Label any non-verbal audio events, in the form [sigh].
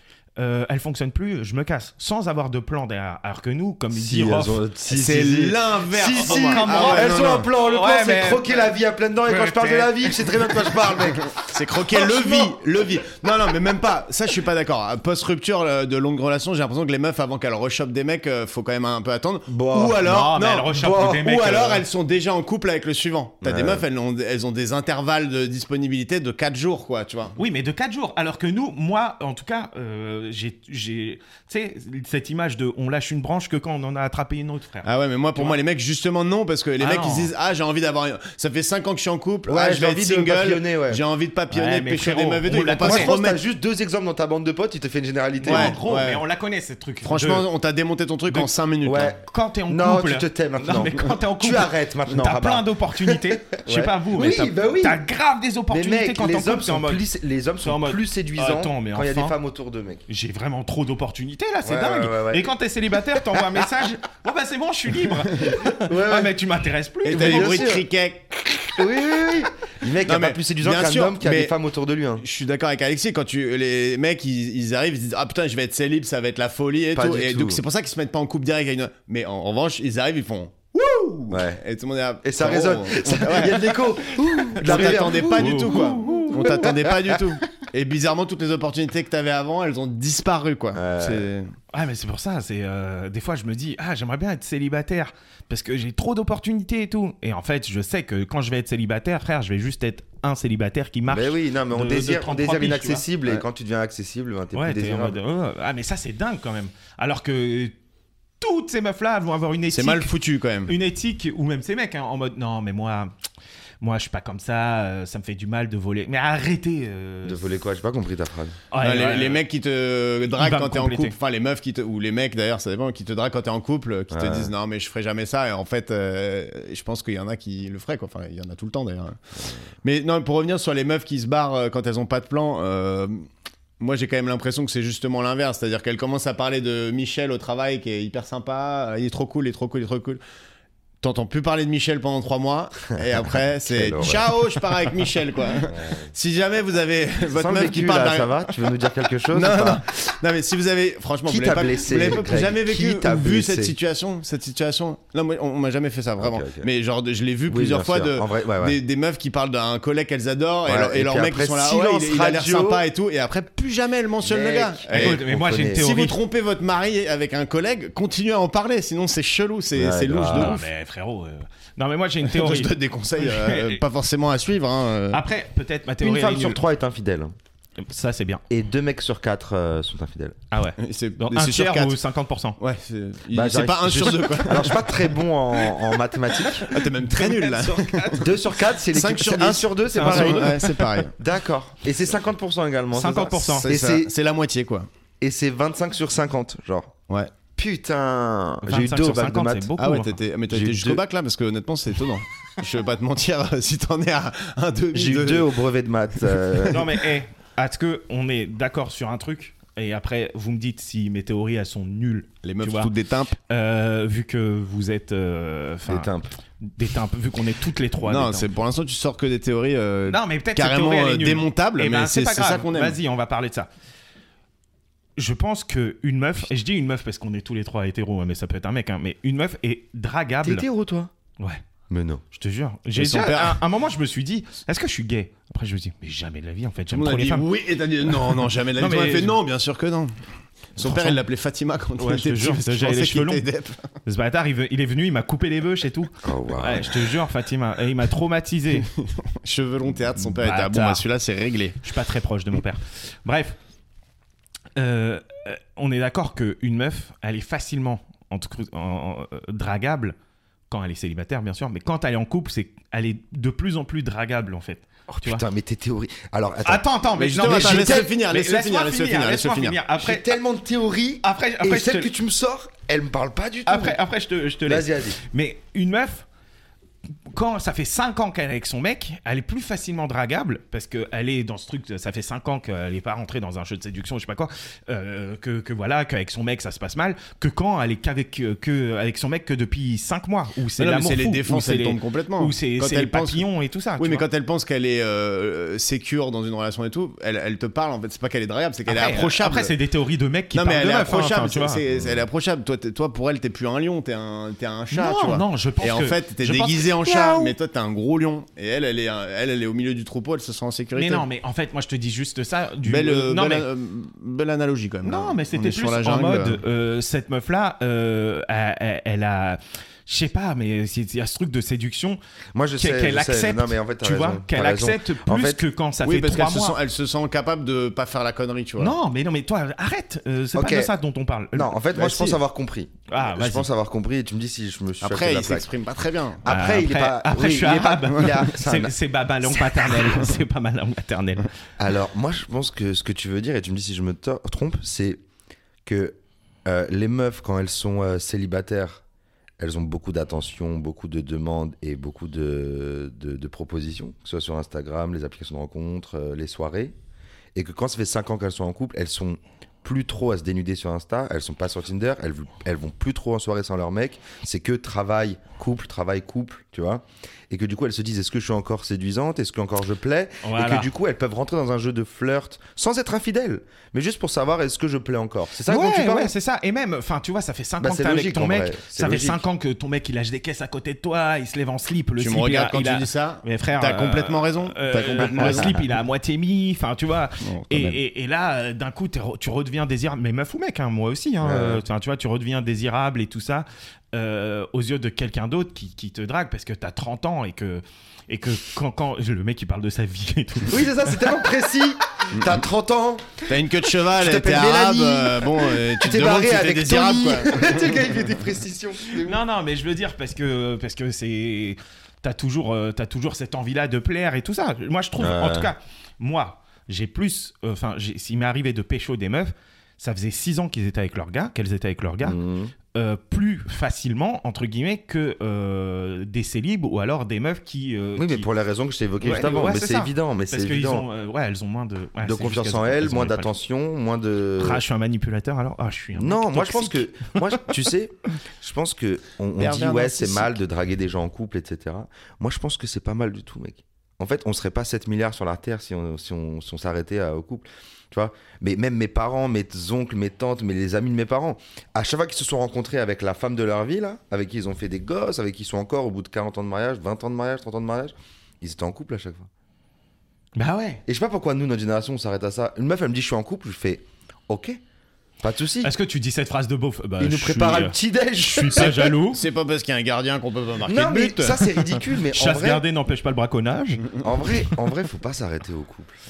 euh, elle fonctionne plus, je me casse. Sans avoir de plan derrière. Alors que nous, comme Si, dit bah, elles Rof, ont- si, C'est si, si. l'inverse. Si, Oh si, my- Comme Ah Rof, ouais, elles non, ont non. un plan. Le plan, Ouais, c'est mais- croquer la vie à pleine dent. Et quand je parle de la vie, je sais très bien de quoi je parle, mec. C'est croquer le vie, le vie. Non, non, mais même pas. Ça, je suis pas d'accord. Post-rupture euh, de longue relation, j'ai l'impression que les meufs, avant qu'elles rechopent des mecs, euh, faut quand même un peu attendre. Bon. Ou alors, Non, mais elles rechopent bon, des mecs, Ou alors, euh, elles sont déjà en couple avec le suivant. T'as des Ouais. meufs, elles ont, elles ont des intervalles de disponibilité de 4 jours, quoi, tu vois. Oui, mais de 4 jours. Alors que nous, moi, en tout cas, euh, j'ai. j'ai- Tu sais, cette image de on lâche une branche que quand on en a attrapé une autre, frère. Ah ouais, mais moi, pour moi, les mecs, justement, non, parce que les Ah mecs, non. ils disent Ah, j'ai envie d'avoir. Ça fait 5 ans que je suis en couple, Ouais, ah, je j'ai vais envie être de single, papillonner, ouais. j'ai envie de papillonner, Ouais, de mais pêcher frérot, des mauvais on trucs. l'a On va pas Moi, Ouais. je se pense que t'as remettre. juste deux exemples dans ta bande de potes, il te fait une généralité. Mais Ouais. en gros, mais on la connaît, ce truc. Franchement, De- on t'a démonté ton truc en 5 minutes. hein. là. Ouais. quand t'es en Non, couple. tu te tais maintenant. Non, mais quand t'es en couple. Tu arrêtes maintenant, T'as Rabat. [laughs] plein d'opportunités. Je sais Ouais. pas vous, mais Oui, t'as bah oui. t'as grave des Mais opportunités mec, quand t'es en les couple. hommes, t'es en sont mode, plus, les hommes sont en mode, plus séduisants attends, mais quand il y a des enfin. femmes autour d'eux, mec. J'ai vraiment trop d'opportunités là, c'est Ouais, dingue. ouais, ouais, ouais. Et quand t'es [laughs] célibataire, t'envoies un message. Bon bah c'est bon, je suis libre. Ah ouais. mais tu m'intéresses plus. Et tu t'as vois. eu bien le bruit de sûr. criquet. Oui, oui, oui. Mec, il Non, a mais pas plus séduisant bien qu'un sûr, homme qui a mais- des femmes autour de lui. hein. Je suis d'accord avec Alexis, quand tu, les mecs ils, ils arrivent, ils disent Ah putain, je vais être célib, ça va être la folie et Pas tout. du Et tout. donc c'est pour ça qu'ils se mettent pas en couple direct. avec une- Mais en, en revanche, ils arrivent, ils font Wouh Ouais. Et tout le monde est là, Et ça Frérot, résonne. on- Ça- Il y a de l'écho. Ouh, de la On rivière. t'attendait pas Ouh. du tout quoi. On t'attendait pas du tout. Et bizarrement, toutes les opportunités que t'avais avant, elles ont disparu quoi. Ouais. C'est- Ah mais c'est pour ça. C'est euh, des fois je me dis ah j'aimerais bien être célibataire parce que j'ai trop d'opportunités et tout. Et en fait je sais que quand je vais être célibataire, frère, je vais juste être un célibataire qui marche. Mais oui, non, mais on de- de désire, on 33 désire piges, tu inaccessible vois. et Ouais. quand tu deviens accessible, ben, t'es Ouais, plus t'es en désirable. mode, oh, ah mais ça c'est dingue quand même. Alors que toutes ces meufs là vont avoir une éthique. C'est mal foutu quand même. une éthique ou même ces mecs hein, en mode non mais moi moi je suis pas comme ça euh, ça me fait du mal de voler mais arrêtez euh, De voler quoi J'ai pas compris ta phrase. Ouais, Non, les, Ah, ouais, les ouais. mecs qui te draguent va quand me t'es en compléter. couple, enfin les meufs qui te, ou les mecs d'ailleurs, ça dépend, qui te draguent quand t'es en couple, euh, qui te Ouais. disent non mais je ferai jamais ça, et en fait euh, je pense qu'il y en a qui le feraient quoi, enfin il y en a tout le temps d'ailleurs. Mais non, pour revenir sur les meufs qui se barrent euh, quand elles ont pas de plan, euh, moi j'ai quand même l'impression que c'est justement l'inverse, c'est-à-dire qu'elles commencent à parler de Michel au travail qui est hyper sympa, euh, il est trop cool, il est trop cool, il est trop cool. T'entends plus parler de Michel pendant trois mois, et après [laughs] c'est Quelle horreur. ciao, je pars avec Michel quoi. Si jamais vous avez votre Sans le meuf qui vécu, parle là, d'un- ça va Tu veux nous dire quelque chose non, ou pas non. non, mais si vous avez, franchement, Qui vous t'a l'avez pas, blessé, vous l'avez pas- Greg jamais Qui vécu, ou t'a vu blessé cette situation, cette situation. Non, moi, on, on m'a jamais fait ça, vraiment. Ok, ok. Mais genre, de- je l'ai vu Oui, plusieurs bien fois sûr. de, En vrai, ouais, ouais. Des, des meufs qui parlent d'un collègue qu'elles adorent et, Ouais, leur- et et leurs puis mecs qui après, sont là, silence ouais, il, il a l'air radio. sympa et tout, et après, plus jamais elles mentionnent le Mec. gars. Eh, Et- Écoute, mais on moi j'ai une connaît. théorie si vous trompez votre mari avec un collègue, continuez à en parler, sinon c'est chelou, c'est Ouais, c'est louche de non grave. ouf. Ah, mais frérot euh, non mais moi [laughs] j'ai une Je théorie donne des conseils [laughs] euh, pas forcément à suivre. hein, euh. après peut-être ma théorie Une elle femme est sur nulle. trois est infidèle. ça c'est bien Et deux mecs sur quatre euh, sont infidèles. ah ouais C'est Dans c'est un sur tiers quatre. ou 50% Ouais, c'est il- Bah, c'est j'arrive- pas [laughs] un je- sur deux quoi. Alors, je suis pas très bon en, en mathématiques. Ah, T'es même très nul là. 2 sur 4, c'est Cinq l'équipe. sur c'est un dix. sur 2, c'est C'est un pareil. sur Ouais, c'est pareil. D'accord. Et c'est 50% également. c'est ça 50%. Et C'est ça, c'est- c'est la moitié quoi. Et c'est 25 sur 50, genre. Ouais. Putain J'ai eu 25 deux au sur bac de 50 maths. c'est beaucoup ah ouais, hein. t'étais, mais t'as J'ai été eu jusqu'au deux. bac là parce que honnêtement c'est [laughs] étonnant. Je vais pas te mentir euh, si t'en es à un demi. J'ai eu de- deux au brevet de maths. euh, [laughs] non mais hé, est-ce que on est d'accord sur un truc et après vous me dites si mes théories elles sont nulles Les meufs tu vois. toutes des timpes. Euh, vu que vous êtes euh, enfin, des timbres. des timpes, vu qu'on est toutes les trois non, des c'est pour l'instant tu sors que des théories euh, Non, mais peut-être carrément cette théorie, elle euh, est nulle. démontables, Eh mais ben, c'est, pas c'est grave. ça qu'on aime. Vas-y, on va parler de ça. Je pense que une meuf, et je dis une meuf parce qu'on est tous les trois hétéros, hein, mais ça peut être un mec, hein, mais une meuf est T'es dragable. hétéro, toi Ouais, Mais non. je te jure. J'ai son déjà- père- à un moment, je me suis dit, est-ce que je suis gay Après, je me suis dit, mais jamais de la vie, en fait, Tout le j'aime monde trop a les dit femmes. oui et t'as dit non, non, jamais de la Non, vie. Tout le monde a mais fait je- non, bien sûr que non. Son père Franchement. il l'appelait Fatima quand on Ouais, je était te jure, petit, parce ça, qu'il j'avais les pensait qu'il cheveux était dep. Ce bâtard, il, veut- il est venu, il m'a coupé les bœufs et tout. Oh, wow. Ouais, je te jure, Fatima, et il m'a traumatisé. Cheveux longs théâtre, son père était ah bon, Bâtard. bah, celui-là c'est réglé. Je suis pas très proche de mon père. Bref, Euh, euh, on est d'accord qu'une meuf, elle est facilement en tout cas, en- en- euh, dragable quand elle est célibataire, bien sûr, mais quand elle est en couple, c'est elle est de plus en plus dragable en fait. tu vois. Putain, mais tes théories. Alors, attends. Attends, attends, mais, Mais justement, non, mais attends, j'ai- laisse-le finir, laisse-le mais finir, laisse-moi laisse-le finir, laisse-le laisse-moi finir. J'ai Après, tellement de théories. après, et après, je celle que te, tu me sors, elle me parle pas du tout. après, après, je te, je te laisse. Vas-y, vas-y. Mais une meuf, quand ça fait 5 ans qu'elle est avec son mec, elle est plus facilement dragable parce qu'elle est dans ce truc, ça fait 5 ans qu'elle n'est pas rentrée dans un jeu de séduction, je sais pas quoi, euh, que, que voilà, qu'avec son mec ça se passe mal, que quand elle est qu'avec euh, que, avec son mec que depuis 5 mois, où c'est Ah Non, non, mais l'amour c'est les fou, où défenses, c'est elles les- tombent complètement. où c'est Quand c'est elle les pense- papillons et tout ça. Oui, Ah, tu mais vois. quand elle pense qu'elle est euh, sécure dans une relation et tout, elle, elle te parle en fait. C'est pas qu'elle est dragable, c'est qu'elle Après, est approchable. Après, c'est des théories de mecs qui non, mais parlent elle de est meufs, hein, enfin, approchable. tu c'est- vois. c'est- elle est approchable. Toi, t'es- toi, pour elle, t'es plus un lion, t'es un, t'es un chat. tu vois. Non, non, je pense Et en que- fait, t'es je pense déguisé que- en chat, Miaou. mais toi, t'es un gros lion. Et elle, elle est, un- elle, elle est au milieu du troupeau, elle se sent en sécurité. Mais non, mais en fait, moi je te dis juste ça. Du... belle, euh, non, belle, mais- euh, belle analogie quand même. Non, là. mais On c'était est plus sur la en jungle. mode euh, cette meuf là, elle, elle a, je sais pas, mais c'est- il y a ce truc de séduction Moi, je sais. qu'elle qu'elle je sais. accepte, Non, mais en fait, t'as tu vois, raison, t'as qu'elle raison. accepte plus En fait- que quand ça oui, fait parce trois qu'elle se, sent, mois. elle se sent capable de pas faire la connerie, tu vois. Non, mais non, mais toi, arrête, euh, c'est Ok. pas de ça dont on parle. Non, en fait, Bah, moi, je si. pense avoir compris. Ah, je vas-y. pense avoir compris. et Tu me dis si je me suis Après, de la il plaque. s'exprime pas très bien. Après, il est pas. Euh, après, oui, je suis il est pas- arabe. [laughs] il a- c'est un- C'est- C'est pas ma [laughs] langue paternelle. C'est pas ma langue paternelle. Alors, moi, je pense que ce que tu veux dire, et tu me dis si je me to- trompe, c'est que euh, les meufs, quand elles sont euh, célibataires, elles ont beaucoup d'attention, beaucoup de demandes et beaucoup de, de- de propositions, que ce soit sur Instagram, les applications de rencontres, euh, les soirées. Et que quand ça fait 5 ans qu'elles sont en couple, elles sont plus trop à se dénuder sur Insta, elles sont pas sur Tinder, elles, elles vont plus trop en soirée sans leur mec. C'est que travail, couple, travail, couple, tu vois. Et que du coup, elles se disent est-ce que je suis encore séduisante Est-ce que encore je plais et Voilà. que du coup, elles peuvent rentrer dans un jeu de flirt sans être infidèles, mais juste pour savoir est-ce que je plais encore. C'est ça dont tu ouais, parles ouais, c'est ça. Et même, enfin, tu vois, ça fait 5 hein. Bah, ans que c'est t'es avec logique, ton en mec. vrai. C'est Ça fait logique. 5 ans que ton mec, il lâche des caisses à côté de toi, il se lève en slip, le tu me slip, il regardes a- quand il tu a- dis ça. Mais frère, T'as euh, complètement raison. euh, T'as complètement le raison. slip, il est à moitié mis, enfin, tu vois. Non, quand Et, même. et- et là, euh, d'un coup, t'es re- tu redeviens désirable. Mais meuf ou mec, hein, moi aussi. hein, Ouais. euh, enfin, tu vois, tu redeviens désirable et tout ça euh, aux yeux de quelqu'un d'autre qui, qui te drague parce que t'as 30 ans et que, et que quand, quand le mec, il parle de sa vie et tout. Oui, c'est ça, c'est tellement précis. T'as 30 ans, T'as une queue de cheval, Je t'es t'appelle arabe, Mélanie. euh, bon, euh, tu tu te t'es demandes barré si t'es avec désirable, Tony. [laughs] quoi. le gars, il fait des précisions. Non, non, mais je veux dire parce que parce que c'est t'as toujours euh, t'as toujours cette envie-là de plaire et tout ça. Moi, je trouve, Ouais. en tout cas, moi, j'ai plus, euh, enfin, j'ai- s'il m'est arrivé de pécho des meufs, ça faisait six ans qu'ils étaient avec leur gars, qu'elles étaient avec leur gars, euh, plus facilement entre guillemets que euh, des célibes ou alors des meufs qui euh, Oui, mais qui- pour les raisons que je t'ai évoquées Ouais, juste avant, ouais, mais c'est c'est ça. évident, mais c'est parce qu'ils évident. ont euh, ouais, elles ont moins de ouais, de c'est confiance juste en qu'elles ont- elle, elles ont moins les pages. d'attention, moins de. Ah, je suis un manipulateur alors. Ah, je suis. un Non, mec moi je pense toxique. que, moi je- tu sais, je pense que on, on dit Pervers ouais c'est narcissique. mal de draguer des gens en couple, etc. Moi je pense que c'est pas mal du tout, mec. En fait, on serait pas 7 milliards sur la terre si on si on, si on s'arrêtait à- au couple, tu vois. Mais même mes parents, mes oncles, mes tantes, mais les amis de mes parents, à chaque fois qu'ils se sont rencontrés avec la femme de leur vie là, avec qui ils ont fait des gosses, avec qui ils sont encore au bout de 40 ans de mariage, 20 ans de mariage, 30 ans de mariage, ils étaient en couple à chaque fois. Bah ouais. Et je sais pas pourquoi nous notre génération on s'arrête à ça. Une meuf elle me dit je suis en couple, je fais OK, pas de souci. Est-ce que tu dis cette phrase de beauf Bah, Il je nous prépare suis, un [laughs] euh, petit déj. Je suis pas jaloux. C'est pas parce qu'il y a un gardien qu'on peut pas [laughs] marquer Non, de mais but. ça c'est ridicule, mais en Chasse vrai, gardée n'empêche pas le braconnage. en vrai, en vrai, faut pas s'arrêter au couple.